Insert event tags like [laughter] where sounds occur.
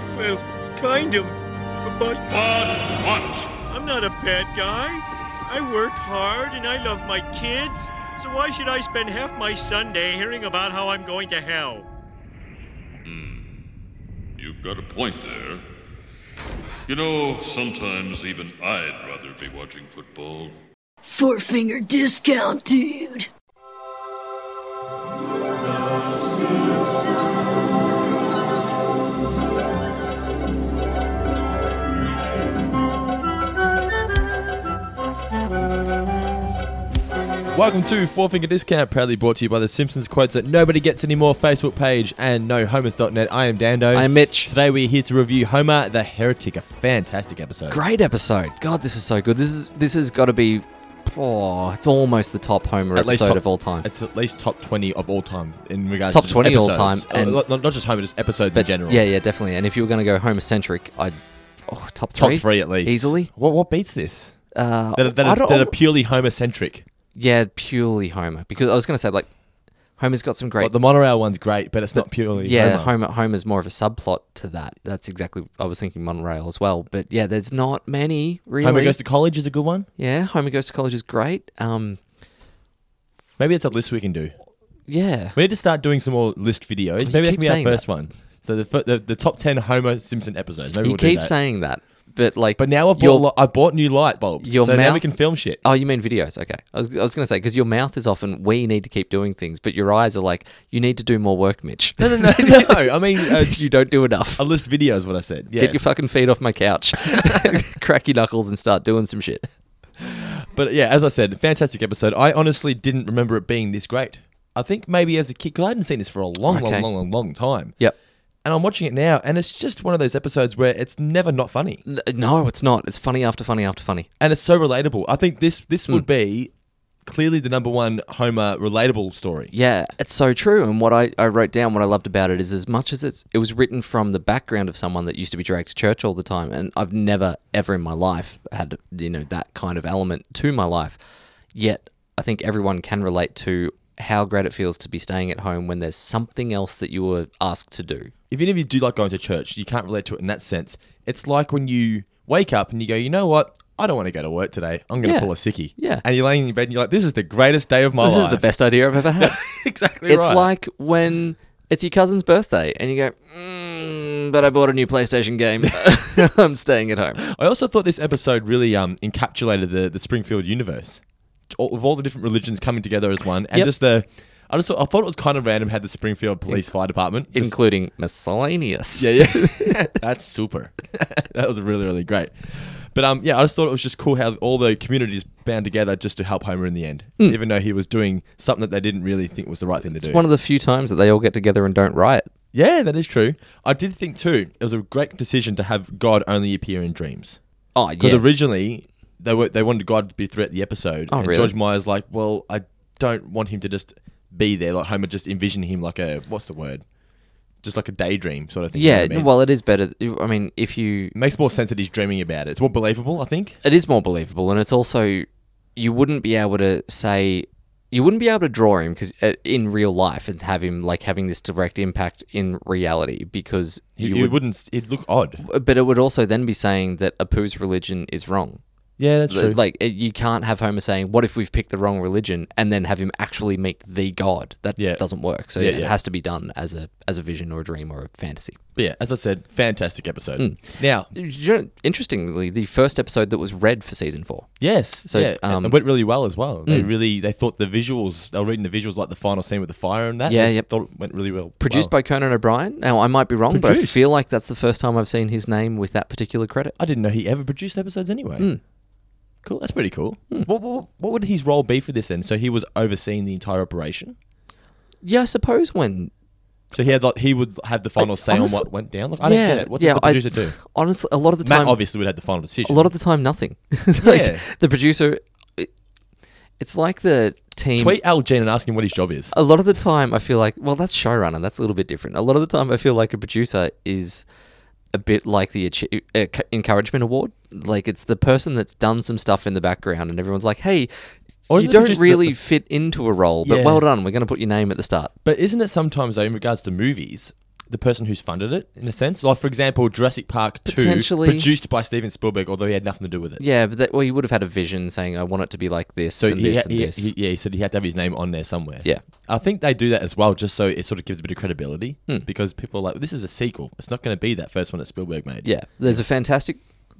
Well, kind of. But But what? I'm not a bad guy. I work hard and I love my kids. So why should I spend half my Sunday hearing about how I'm going to hell? You've got a point there. You know, sometimes even I'd rather be watching football. Four finger discount, dude. Welcome to Four Finger Discount, proudly brought to you by the Simpsons Quotes That Nobody Gets Anymore Facebook page and nohomers.net. I am Dando. I'm Mitch. Today we're here to review Homer the Heretic, a fantastic episode. Great episode. God, this is so good. This is this has got to be. Oh, it's almost the top Homer At least episode top- of all time. It's at least top 20 of all time in regards Top to just 20 all episodes. time, and- Uh, not, not just Homer, just episodes in general. Yeah, yeah, definitely. And if you were going to go Homer-centric, I'd oh, top Top three, three, at least. easily. What, what beats this? Uh, That, are- that, I are, don't- that are purely Homer-centric. yeah, purely Homer because I was going to say like Homer's got some great. Well, the monorail one's great, but it's not purely yeah, Homer. Homer. Homer's more of a subplot to that. That's exactly. I was thinking monorail as well, but yeah, there's not many really. Homer Goes to College is a good one. yeah, Homer goes to college is great. Um, Maybe it's a list we can do. yeah, We need to start doing some more list videos. you Maybe that can keep be our saying first one. So the, fir- the the top ten Homer Simpson episodes. Maybe you we'll do keep that. saying that, but like, But now I've bought your- li- I bought new light bulbs. your so now we mouth- can film shit. Oh, you mean videos? Okay, I was, I was going to say because your mouth is often we need to keep doing things, but your eyes are like you need to do more work, Mitch. No, no, no, [laughs] [laughs] no. I mean, uh, you don't do enough. a list video is what I said. Yeah. Get your fucking feet off my couch, [laughs] crack your knuckles, and start doing some shit. but yeah, as I said, fantastic episode. I honestly didn't remember it being this great. I think maybe as a kid, because I hadn't seen this for a long, long, Okay. long, long, long time. Yep. And I'm watching it now, and it's just one of those episodes where it's never not funny, N- No, it's not. It's funny after funny after funny. and it's so relatable. I think this Hmm. this would be clearly the number one Homer relatable story. Yeah, it's so true. And what I, I wrote down, what I loved about it is as much as it's it was written from the background of someone that used to be dragged to church all the time, and I've never ever in my life had you know that kind of element to my life. Yet I think everyone can relate to how great it feels to be staying at home when there's something else that you were asked to do. if any of you do like going to church, you can't relate to it in that sense. It's like when you wake up and you go, you know what? I don't want to go to work today. I'm going to Yeah. pull a sickie. Yeah. And you're laying in your bed and you're like, this is the greatest day of my This life. is the best idea I've ever had. [laughs] exactly it's Oh, right. like when it's your cousin's birthday and you go, mm, but I bought a new PlayStation game. [laughs] I'm staying at home. I also thought this episode really um, encapsulated the, the Springfield universe all, of all the different religions coming together as one. And Yep. just the, I just thought, I thought it was kind of random had the Springfield Police Fire Department. Just- Including miscellaneous. Yeah, yeah. [laughs] That's super. that was really, really great. But um, yeah, I just thought it was just cool how all the communities band together just to help Homer in the end, even though he was doing something that they didn't really think was the right thing to do. Hmm. It's one of the few times that they all get together and don't riot. yeah, that is true. I did think too it was a great decision to have God only appear in dreams Oh because yeah, originally they were they wanted God to be throughout the episode. Oh, and really? George Meyer's like, well, I don't want him to just be there. Like Homer just envisioned him like a what's the word, just like a daydream sort of thing. you know yeah. what I mean? Well, it is better. I mean, if you, makes more sense that he's dreaming about it. It's more believable, I think. it is more believable, and it's also you wouldn't be able to say you wouldn't be able to draw him because uh, in real life and have him like having this direct impact in reality because You, you, you would, Uh, wouldn't. It'd look odd. But it would also then be saying that Apu's religion is wrong. Yeah, that's Th- Like it, you can't have Homer saying, "What if we've picked the wrong religion?" and then have him actually meet the god. That Yeah. doesn't work. So Yeah, yeah, yeah. it has to be done as a as a vision or a dream or a fantasy. but yeah, as I said, fantastic episode. Hmm. Now, you know, interestingly, the first episode that was read for season four. yes, So, yeah, um, hmm. it went really well as well. They really, they thought the visuals. They were reading the visuals like the final scene with the fire and that. Yeah, they yep. thought it went really well. Produced by Conan O'Brien. Now, I might be wrong, but I Produced? feel like that's the first time I've seen his name with that particular credit. I didn't know he ever produced episodes anyway. Hmm. Cool, that's pretty cool. What, what, what would his role be for this then? So he was overseeing the entire operation. Yeah, I suppose when. So he had like he would have the final say honestly- on what went down. Like, I don't yeah, get it. What yeah, does the I- producer do? Honestly, a lot of the Matt time, obviously would have the final a decision. lot of the time, nothing. [laughs] like, Yeah. The producer, it, it's like the team. Tweet Al Jean and ask him what his job is. A lot of the time, I feel like, well, that's showrunner. That's a little bit different. A lot of the time, I feel like a producer is a bit like the achie- uh, c- encouragement award. Like it's the person that's done some stuff in the background, and everyone's like, "Hey, Or you isn't it don't just the- really the- fit into a role, but Yeah. well done. We're going to put your name at the start. But isn't it sometimes though, in regards to movies, the person who's funded it, in a sense, like for example, Jurassic Park two, Potentially. produced by Steven Spielberg, although he had nothing to do with it. Yeah, but that, well, you would have had a vision saying, "I want it to be like this So and he, this had, and he, this." he- yeah, he said he had to have his name on there somewhere. Yeah. I think they do that as well, just so it sort of gives a bit of credibility Hmm. because people are like, this is a sequel. It's not going to be that first one that Spielberg made. yeah, there's a fantastic